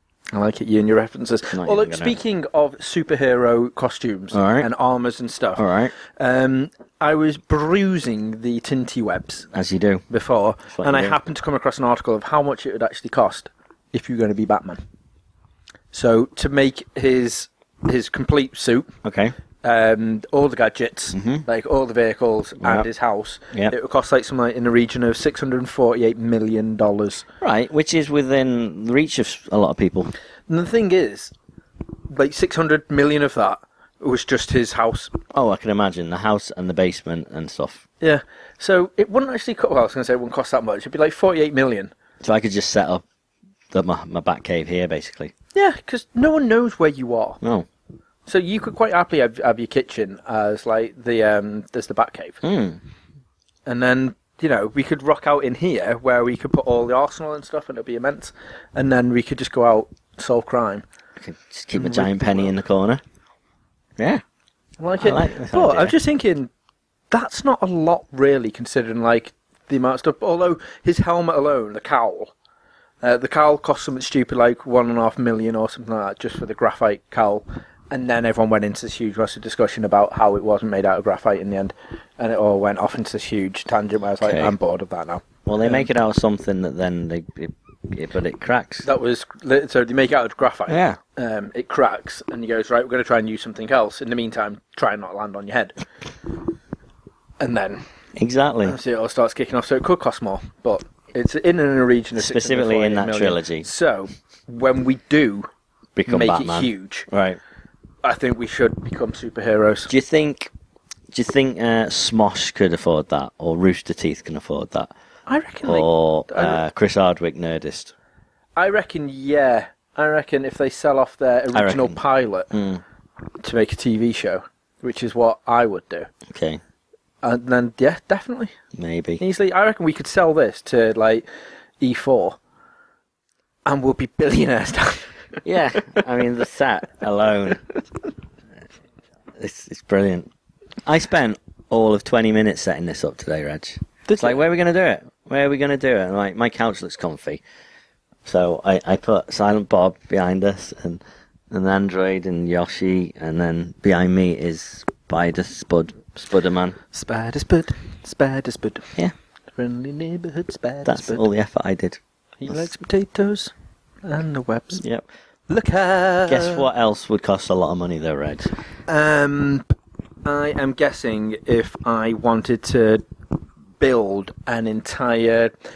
I like it, you and your references. Not Although, even gonna- speaking of superhero costumes All right. and armours and stuff, All right, um, I was perusing the Tinty Webs as you do. before, what and you I do. happened to come across an article of how much it would actually cost if you're going to be Batman. So to make his his complete suit, Okay. um, all the gadgets, like all the vehicles Mm-hmm. Yep. and his house, Yep. it would cost like something like in the region of six hundred and forty-eight million dollars. Right, which is within the reach of s- a lot of people. And the thing is, like six hundred million of that was just his house. Oh, I can imagine the house and the basement and stuff. Yeah. So it wouldn't actually. Co- well, I was going to say it wouldn't cost that much. It'd be like forty-eight million. So I could just set up the, my my back cave here, basically. Yeah, because no one knows where you are. Oh, So you could quite happily have, have your kitchen as like the um there's the Batcave, Hmm. and then you know we could rock out in here where we could put all the arsenal and stuff, and it'd be immense, and then we could just go out solve crime. I could just keep a Hmm. giant penny in the corner. Yeah. I like I it, like this but I idea. was just thinking that's not a lot really considering like the amount of stuff. Although his helmet alone, the cowl. Uh, the cowl cost something stupid like one and a half million or something like that just for the graphite cowl. And then everyone went into this huge massive discussion about how it wasn't made out of graphite in the end. And it all went off into this huge tangent where I was like, Okay. I'm bored of that now. Well, they make it out of something that then they, it, it, but it cracks. That was li- so they make it out of graphite. Yeah. Um, it cracks and he goes right. We're going to try and use something else. In the meantime, try and not land on your head. And then Exactly. obviously it all starts kicking off, so it could cost more, but it's in and in a region of Specifically in that 648 million. trilogy. So when we do Become make Batman. it huge, Right. I think we should become superheroes. Do you think Do you think uh, Smosh could afford that, or Rooster Teeth can afford that, I reckon. they- or I- uh, Chris Hardwick Nerdist? I reckon. Yeah, I reckon if they sell off their original reckon. Hmm. pilot to make a TV show, which is what I would do, Okay, and then yeah, definitely maybe. easily. I reckon we could sell this to like E4, and we'll be billionaires. Yeah, I mean the set alone, it's it's brilliant. I spent all of twenty minutes setting this up today, Reg. it's like, where are we going to do it? Where are we going to do it? And like, my couch looks comfy, so I, I put Silent Bob behind us, and and Android and Yoshi, and then behind me is Spider Spud Spudderman. spider spud, spider spud, Yeah, friendly neighborhood spider that's spud. all the effort I did. He likes potatoes and the webs. Yep. Uh, Look out! Guess what else would cost a lot of money though, Reg? Um, I am guessing if I wanted to build an entire